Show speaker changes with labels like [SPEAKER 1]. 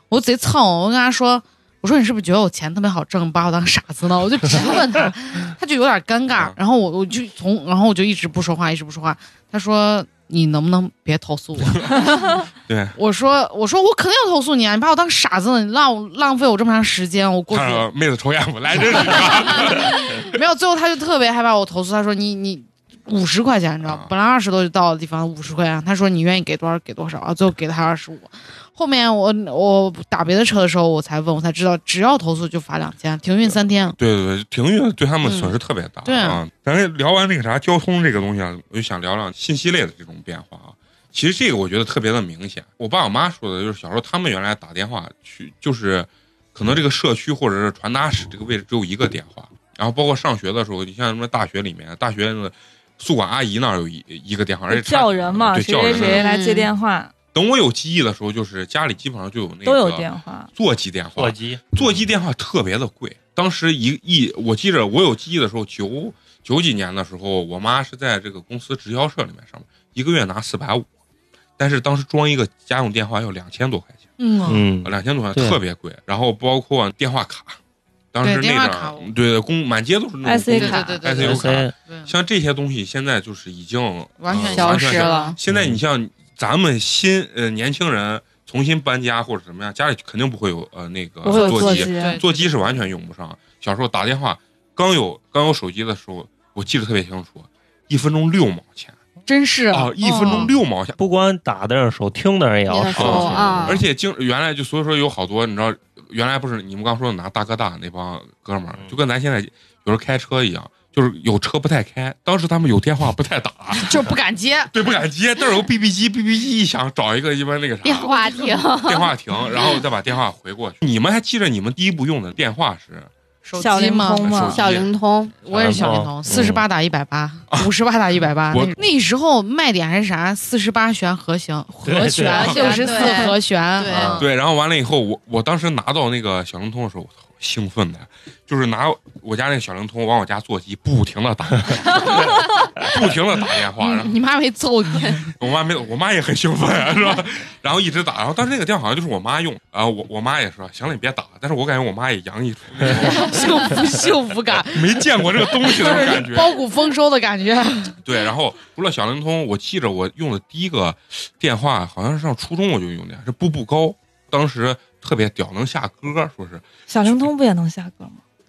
[SPEAKER 1] 我贼蹭，我跟他说。我说你是不是觉得我钱特别好挣，把我当傻子呢？我就直问他，他就有点尴尬
[SPEAKER 2] 嗯。
[SPEAKER 1] 然后我我就从，然后我就一直不说话，一直不说话。他说你能不能别投诉我？
[SPEAKER 2] 对，
[SPEAKER 1] 我说我说我肯定要投诉你啊！你把我当傻子呢，你浪我浪费我这么长时间，我过去
[SPEAKER 2] 看着妹子抽烟不来，真是你知道吗
[SPEAKER 1] 没有，最后他就特别害怕我投诉，他说你你五十块钱，你知道吗
[SPEAKER 2] 啊，
[SPEAKER 1] 本来二十多就到的地方五十块钱，他说你愿意给多少给多少啊，最后给了他二十五。后面我我打别的车的时候，我才问，我才知道，只要投诉就罚两千，停运三天。
[SPEAKER 2] 对对对，停运对他
[SPEAKER 3] 嗯
[SPEAKER 2] 们损失特别大、
[SPEAKER 1] 对
[SPEAKER 2] 啊。咱这聊完那个啥交通这个东西啊，我就想聊聊信息类的这种变化啊。其实这个我觉得特别的明显。我爸我妈说的就是小时候他们原来打电话去，就是可能这个社区或者是传达室这个位置只有一个电话，然后包括上学的时候，你像什么大学里面，大学的宿管阿姨那儿有一一个电话，而且
[SPEAKER 3] 叫人嘛，
[SPEAKER 2] 对
[SPEAKER 3] 谁
[SPEAKER 2] 叫
[SPEAKER 3] 谁
[SPEAKER 2] 人的。啊
[SPEAKER 3] 谁来接电话
[SPEAKER 2] 等我有记忆的时候，就是家里基本上就有那个
[SPEAKER 3] 都有电话，嗯
[SPEAKER 2] 座机电话
[SPEAKER 4] 座，机
[SPEAKER 2] 座机电话特别的贵，当时一一我记着我有记忆的时候九九几年的时候，我妈是在这个公司直销社里面上班，一个月拿四百五，但是当时装一个家用电话要两千多块钱，
[SPEAKER 3] 嗯，
[SPEAKER 4] 嗯，
[SPEAKER 2] 两千多块
[SPEAKER 4] 对
[SPEAKER 2] 钱特别贵。然后包括电话卡，当时
[SPEAKER 1] 对
[SPEAKER 2] 那
[SPEAKER 1] 电话
[SPEAKER 2] 阵
[SPEAKER 1] 卡
[SPEAKER 2] 儿对公满街都是那种
[SPEAKER 3] IC
[SPEAKER 1] 对
[SPEAKER 2] 公
[SPEAKER 1] 对
[SPEAKER 3] 卡
[SPEAKER 1] 对对
[SPEAKER 2] IC
[SPEAKER 1] 对
[SPEAKER 2] 有卡
[SPEAKER 4] 对
[SPEAKER 1] 对，
[SPEAKER 2] 像这些东西现在就是已经呃
[SPEAKER 1] 完全
[SPEAKER 5] 消
[SPEAKER 2] 完
[SPEAKER 5] 失
[SPEAKER 2] 是
[SPEAKER 5] 了。
[SPEAKER 2] 现在
[SPEAKER 4] 嗯
[SPEAKER 2] 你像咱们新呃年轻人重新搬家或者怎么样，家里肯定不会有呃那个
[SPEAKER 3] 不会有
[SPEAKER 2] 座机，
[SPEAKER 3] 机，
[SPEAKER 1] 对
[SPEAKER 2] 座机是完全用不上。小时候打电话，刚有刚有手机的时候，我记得特别清楚，一分钟六毛钱
[SPEAKER 5] 真是嗯
[SPEAKER 2] 啊，一分
[SPEAKER 1] 嗯
[SPEAKER 2] 钟六毛钱。
[SPEAKER 4] 不光打的人手，嗯听的人也要
[SPEAKER 5] 也
[SPEAKER 4] 收
[SPEAKER 2] 要收
[SPEAKER 4] 钱
[SPEAKER 5] 啊
[SPEAKER 2] 而且经原来就所以说有好多你知道，原来不是你们刚说的拿大哥大那帮哥们儿，
[SPEAKER 4] 嗯
[SPEAKER 2] 就跟咱现在有时候开车一样，就是有车不太开，当时他们有电话不太打，
[SPEAKER 1] 就不敢接，
[SPEAKER 2] 对，不敢接，这儿有个 BB 机，BB 机一响，找一个一般那个啥
[SPEAKER 5] 电话亭，
[SPEAKER 2] 电话亭，然后再把电话回过去。你们还记着你们第一步用的电话是
[SPEAKER 1] 手
[SPEAKER 3] 小
[SPEAKER 1] 机
[SPEAKER 3] 灵
[SPEAKER 1] 嘛，
[SPEAKER 3] 通嘛，
[SPEAKER 5] 小灵通，
[SPEAKER 1] 我也是小灵通，四十八打一百八，五十八打一百八
[SPEAKER 2] 哦我。
[SPEAKER 1] 那时候卖点还是啥？四十八弦和弦，和弦
[SPEAKER 5] 对
[SPEAKER 1] 六十四
[SPEAKER 5] 对
[SPEAKER 1] 和弦，
[SPEAKER 5] 对
[SPEAKER 1] 嗯
[SPEAKER 2] 对，然后完了以后，我我当时拿到那个小灵通的时候，我操，兴奋的，就是拿我家那个小灵通往我家座机不停的打， 不停的打电话，然后
[SPEAKER 1] 嗯你妈没 揍你？
[SPEAKER 2] 我妈没有，我妈也很兴奋，是吧？然后一直打，然后当时那个电话好像就是我妈用，然后我我妈也说，行了，你别打，但是我感觉我妈也洋溢出那种
[SPEAKER 1] 幸福幸福感，
[SPEAKER 2] 没见过这个东西的那种感 觉，
[SPEAKER 1] 包谷丰收的感觉。
[SPEAKER 2] 对，然后除了小灵通，我记着我用的第一个电话好像是上初中我就用的，是步步高，当时特别屌，能下歌，说是
[SPEAKER 3] 小灵通不也能下歌吗？